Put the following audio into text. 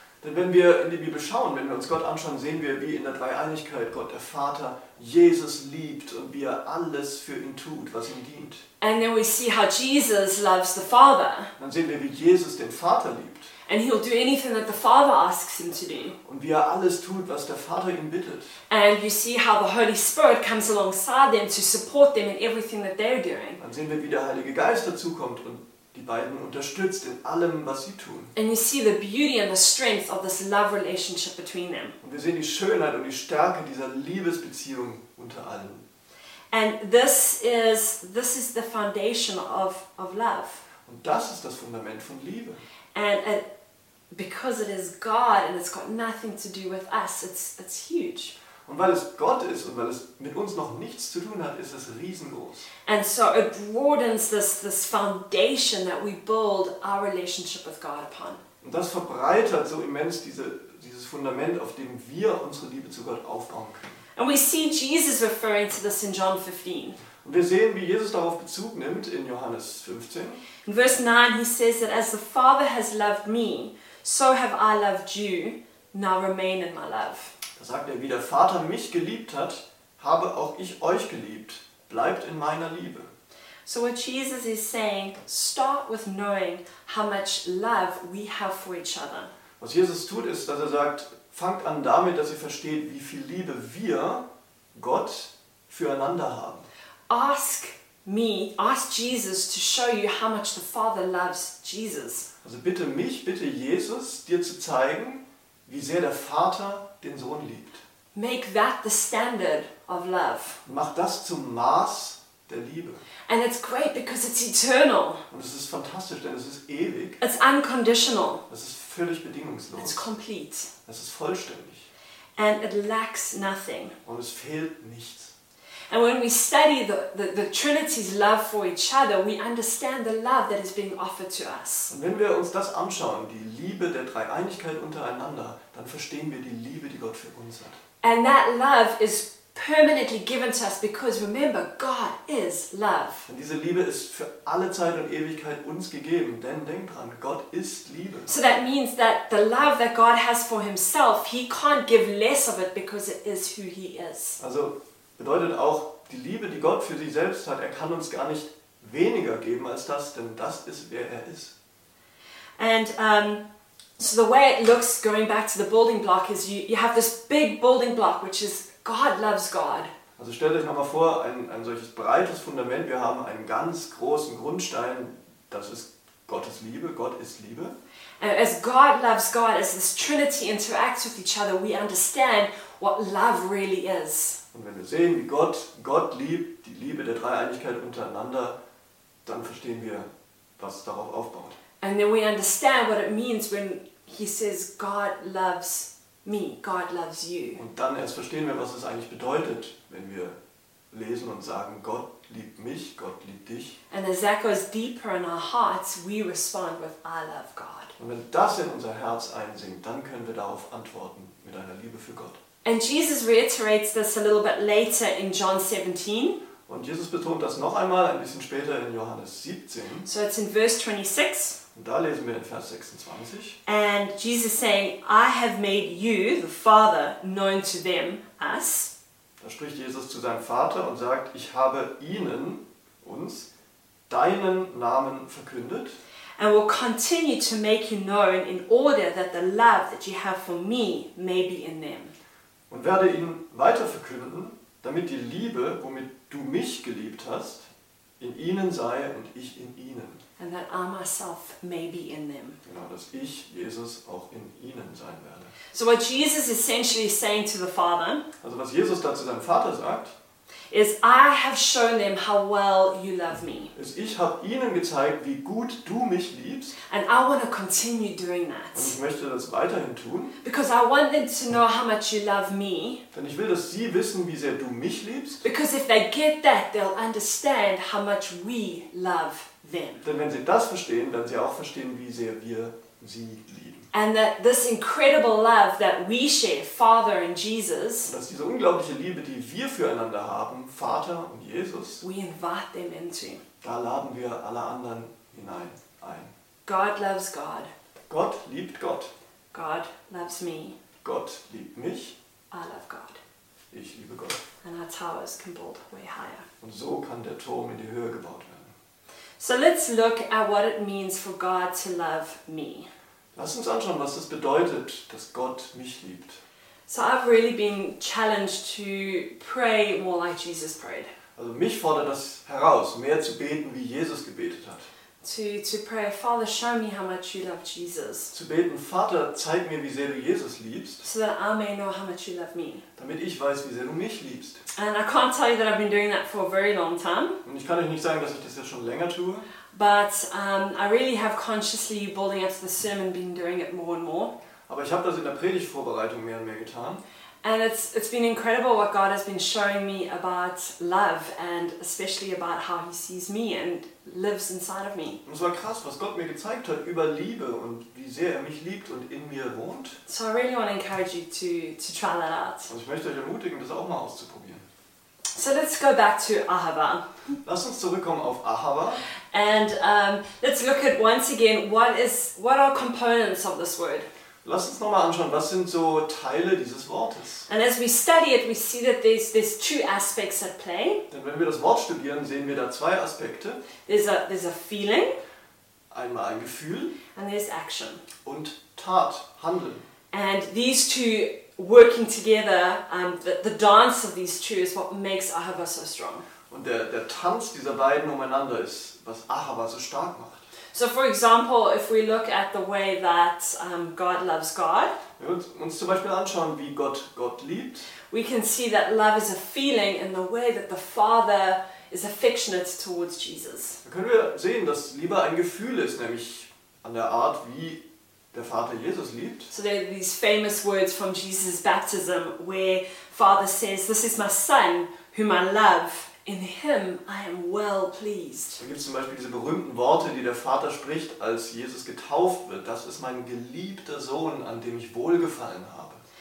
Denn wenn wir in die Bibel schauen, wenn wir uns Gott anschauen, sehen wir, wie in der Dreieinigkeit Gott, der Vater, Jesus liebt und wie er alles für ihn tut, was ihm dient. And then we see how Jesus loves the Father Dann sehen wir, wie Jesus den Vater liebt and he'll do anything that the Father asks him to do. und wie er alles tut, was der Vater ihn bittet. And you see how the Holy Spirit comes alongside them to support them in everything that they're doing. Dann sehen wir, wie der Heilige Geist dazukommt und die beiden unterstützt in allem, was sie tun. And you see the beauty and the strength of this love relationship between them. Und wir sehen die Schönheit und die Stärke dieser Liebesbeziehung unter allen. And this is this is the foundation of, of love. Und das ist das Fundament von Liebe. And it, because it is God and it's got nothing to do with us, it's it's huge. Und weil es Gott ist und weil es mit uns noch nichts zu tun hat, ist es riesengroß. And so it broadens this this foundation that we build our relationship with God upon. Und das verbreitert so immens diese, dieses Fundament, auf dem wir unsere Liebe zu Gott aufbauen können. And we see Jesus referring to this in John 15. Und wir sehen, wie Jesus darauf Bezug nimmt in Johannes 15. In verse 9, he says that as the Father has loved me, so have I loved you. Now remain in my love. Da sagt er, wie der Vater mich geliebt hat, habe auch ich euch geliebt. Bleibt in meiner Liebe. So, what Jesus is saying, start with knowing how much love we have for each other. Was Jesus tut, ist, dass er sagt, fangt an damit, dass ihr versteht, wie viel Liebe wir, Gott, füreinander haben. Ask me, ask Jesus to show you how much the Father loves Jesus. Also bitte mich, bitte Jesus, dir zu zeigen, wie sehr der Vater den Sohn liebt. Make that the standard of love. Und mach das zum Maß der Liebe. And it's great because it's eternal, Und es ist fantastisch, denn es ist ewig. it's unconditional, Es ist völlig it's bedingungslos. complete, Es ist vollständig. and it lacks nothing. Und es fehlt nichts. And when we study the, the, the Trinity's love for each other, we understand the love that is being offered to us. Und wenn wir uns das anschauen, die Liebe der Dreieinigkeit untereinander, dann verstehen wir die Liebe, die Gott für uns hat. And that love is permanently given to us because remember, God is love. Denn diese Liebe ist für alle Zeit und Ewigkeit uns gegeben. Denn denk dran, Gott ist Liebe. So that means that the love that God has for Himself, He can't give less of it because it is who He is. Also bedeutet auch, die Liebe, die Gott für sich selbst hat, er kann uns gar nicht weniger geben als das, denn das ist, wer er ist. And um, so the way it looks, going back to the building block, is you, you have this big building block, which is God loves God. Also stellt euch nochmal vor, ein, ein solches breites Fundament, wir haben einen ganz großen Grundstein, das ist Gottes Liebe, Gott ist Liebe. And as God loves God, as this Trinity interacts with each other, we understand what love really is. Und wenn wir sehen, wie Gott Gott liebt, die Liebe der Dreieinigkeit untereinander, dann verstehen wir, was darauf aufbaut. And then we understand what it means when he says, God loves me, God loves you. Und dann erst verstehen wir, was es eigentlich bedeutet, wenn wir lesen und sagen, Gott liebt mich, Gott liebt dich. And as that goes deeper in our hearts, we respond with, I love God. Und wenn das in unser Herz einsinkt, dann können wir darauf antworten mit einer Liebe für Gott. And Jesus reiterates this a little bit later in John 17. Und Jesus betont das noch einmal ein bisschen später in Johannes 17. So it's in verse 26. Und da lesen wir den Vers 26. And Jesus saying, I have made you, the Father, known to them, us, Da spricht Jesus zu seinem Vater und sagt, ich habe ihnen, uns, deinen Namen verkündet and will continue to make you known in order that the love that you have for me may be in them. und werde ihn weiter verkünden, damit die Liebe, womit du mich geliebt hast, in ihnen sei und ich in ihnen. and that I myself may be in them. Genau, dass ich, Jesus, auch in ihnen sein werde. So, what Jesus is essentially saying to the Father Also was Jesus da zu seinem Vater sagt, is, I have shown them how well you love me, ist, ich habe ihnen gezeigt, wie gut du mich liebst and I want to continue doing und ich that möchte das weiterhin tun, because I want them to know how much you love me. denn ich will, dass sie wissen, wie sehr du mich liebst, Because if they get that, they'll understand how much we love them. denn wenn sie das verstehen, werden sie auch verstehen, wie sehr wir sie lieben. And that this incredible love that we share, Father and Jesus, Und dass diese unglaubliche Liebe, die wir füreinander haben, Vater und Jesus, we invite them into. da laden wir alle anderen hinein ein. God loves God. Gott liebt Gott. God loves me. Gott liebt mich. I love God. Ich liebe Gott. And our towers can build way higher. Und so kann der Turm in die Höhe gebaut werden. So let's look at what it means for God to love me. Lass uns anschauen, was das bedeutet, dass Gott mich liebt. So I've really been challenged to pray more like Jesus prayed, Also mich fordert das heraus, mehr zu beten, wie Jesus gebetet hat. to, to pray, Father, show me how much you love Jesus, Zu beten, Vater, zeig mir, wie sehr du Jesus liebst, so that I may know how much you love me. damit ich weiß, wie sehr du mich liebst. And I can't tell you that I've been doing that for a very long time, Und ich kann euch nicht sagen, dass ich das jetzt schon länger tue, but um, I really have consciously, building up to the sermon, been doing it more and more. aber ich habe das in der Predigtvorbereitung mehr und mehr getan. And it's, it's been incredible what God has been showing me about love and especially about how He sees me and lives inside of me. Und es war krass, was Gott mir gezeigt hat über Liebe und wie sehr er mich liebt und in mir wohnt. So I really want to encourage you to, to try that out. Und ich möchte euch ermutigen, das auch mal auszuprobieren. So let's go back to Ahava Lasst uns zurückkommen auf Ahava and um, let's look at once again what is what are components of this word. Lass uns nochmal anschauen, was sind so Teile dieses Wortes? And as we study it, we see that there's there's two aspects at play. Denn wenn wir das Wort studieren, sehen wir da zwei Aspekte. There's a there's a feeling Einmal ein Gefühl and there's action, und Tat, Handeln. and these two working together, um, the, the dance of these two is what makes Ahava so strong. Und der, der Tanz dieser beiden umeinander ist, was Ahava so stark macht. So, for example, if we look at the way that um, God loves God, Wenn wir uns, uns zum Beispiel anschauen, wie Gott Gott liebt, we can see that love is a feeling in the way that the Father is affectionate towards Jesus. dann können wir sehen, dass Liebe ein Gefühl ist, nämlich an der Art, wie der Vater Jesus liebt. So there are these famous words from Jesus' baptism where Father says, This is my Son whom I love. In him I am well pleased. Da gibt es zum Beispiel diese berühmten Worte, die der Vater spricht, als Jesus getauft wird. Das ist mein geliebter Sohn, an dem ich wohlgefallen habe.